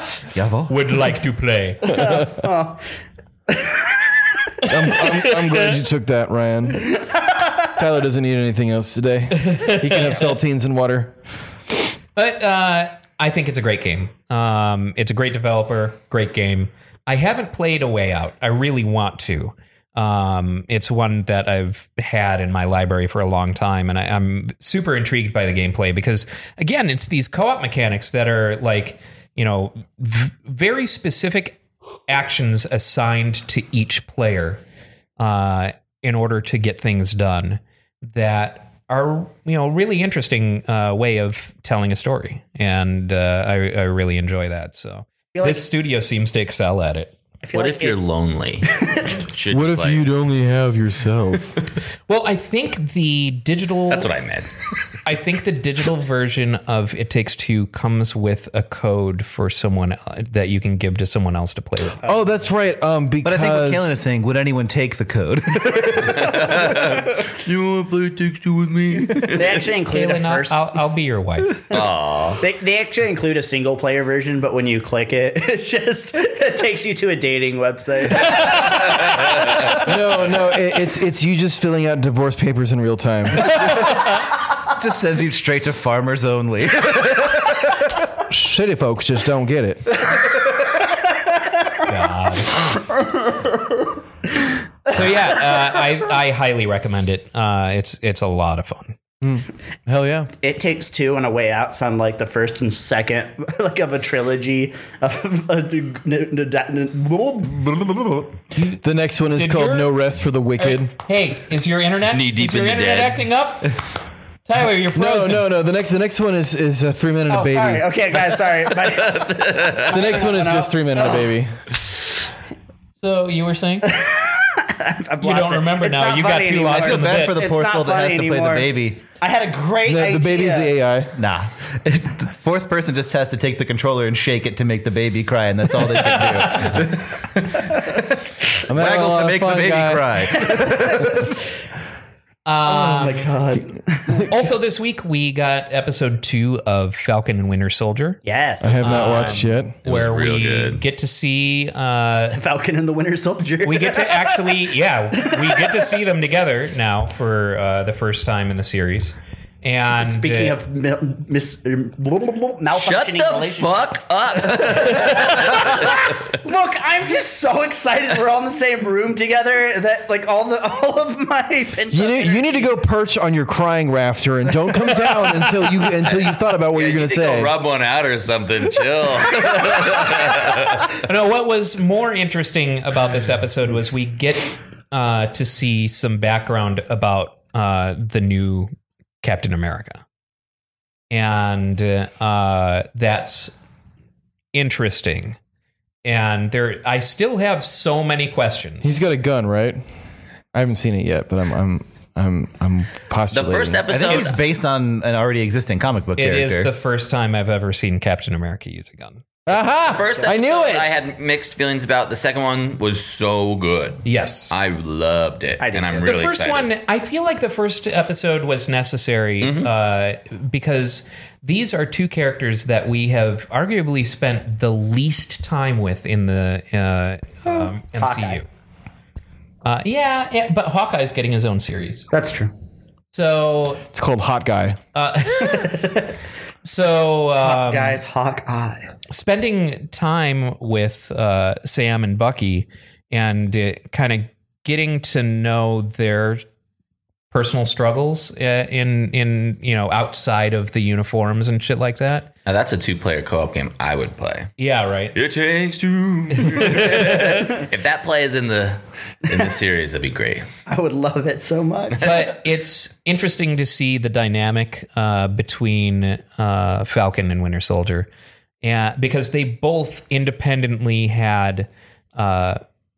Would like to play. I'm, I'm, I'm glad you took that, Ryan. Tyler doesn't need anything else today. He can have saltines and water. But uh, I think it's a great game. Um, it's a great developer, great game. I haven't played A Way Out. I really want to. Um, it's one that I've had in my library for a long time, and I, I'm super intrigued by the gameplay because, again, it's these co op mechanics that are like, you know, v- very specific actions assigned to each player uh, in order to get things done that are you know really interesting uh, way of telling a story, and uh, I, I really enjoy that. So feel like- this studio seems to excel at it. I feel What like if you're it- lonely? Should play? only have yourself? Well, I think the digital That's what I meant. I think the digital version of It Takes Two comes with a code for someone uh, that you can give to someone else to play with. oh, that's right. Um, because But I think what Kalen is saying, would anyone take the code? You want to play takes two with me? they actually include a Kaylin, I'll, first. I'll, I'll be your wife. They, they actually include a single player version, but when you click it, it just it takes you to a dating website. no, no, it, it's it's you just filling out divorce papers in real time. Just sends you straight to farmers only. Shitty folks just don't get it. God. so yeah, uh, I I highly recommend it. Uh, it's it's a lot of fun. Hell yeah. It Takes Two and A Way Out sound like the first and second, like of a trilogy of. The next one is Did called your- No Rest for the Wicked. Hey, is your internet Knee deep is your in the internet dead. acting up? Tyler, you're No, frozen. no, no. The next the next one is is uh, three men and a baby. Oh, Sorry, okay, guys, sorry. My- The next one is just three men and a baby. Oh. So you were saying? I've You lost don't it. remember It's now. not You got funny too anymore. lost I feel in the bad bit. for the It's poor not soul that has to play funny the anymore. baby. I had a great The, idea. the baby's the AI. Nah. the fourth person just has to take the controller and shake it to make the baby cry, and that's all they can do. I'm having a Waggle Oh, lot to of make the fun, baby guy. cry. Um, Oh my god. also, this week we got episode two of Falcon and Winter Soldier, Yes. I have not watched yet. where real we good. get to see uh, Falcon and the Winter Soldier. we get to actually yeah we get to see them together now for uh, the first time in the series. And Speaking uh, of mil- mis- malfunctioning Shut the relationships. fuck up. Look, I'm just so excited we're all in the same room together that like all the all of my pent You need, you need to go perch on your crying rafter and don't come down until you until you've thought about what you're You going need to to go say. rub one out or something. Chill. No, what was more interesting about this episode was we get uh, to see some background about uh, the new Captain America, and uh, that's interesting. And there, I still have so many questions. He's got a gun, right? I haven't seen it yet, but I'm I'm I'm I'm The postulating. first I episode. think it's based on an already existing comic book It is character. the first time I've ever seen Captain America use a gun. Aha! First episode, I knew it. I had mixed feelings about. The second one was so good. Yes, I loved it, did and I'm too. really the first excited. Mm-hmm. one i feel like the first episode was necessary uh, because these are two characters that we have arguably spent the least time with in the uh, um, mcu uh, yeah, yeah but hawkeye's getting his own series That's true. so it's called Hot Guy. so um, Guys, Hawkeye. spending time with uh, Sam and Bucky and uh, kind of getting to know their personal struggles uh, in in you know outside of the uniforms and shit like that. Now that's a two-player co-op game I would play. Yeah, right. It takes two. if that play is in the in the series, that'd be great. I would love it so much. But it's interesting to see the dynamic uh, between uh, Falcon and Winter Soldier, and because they both independently had uh,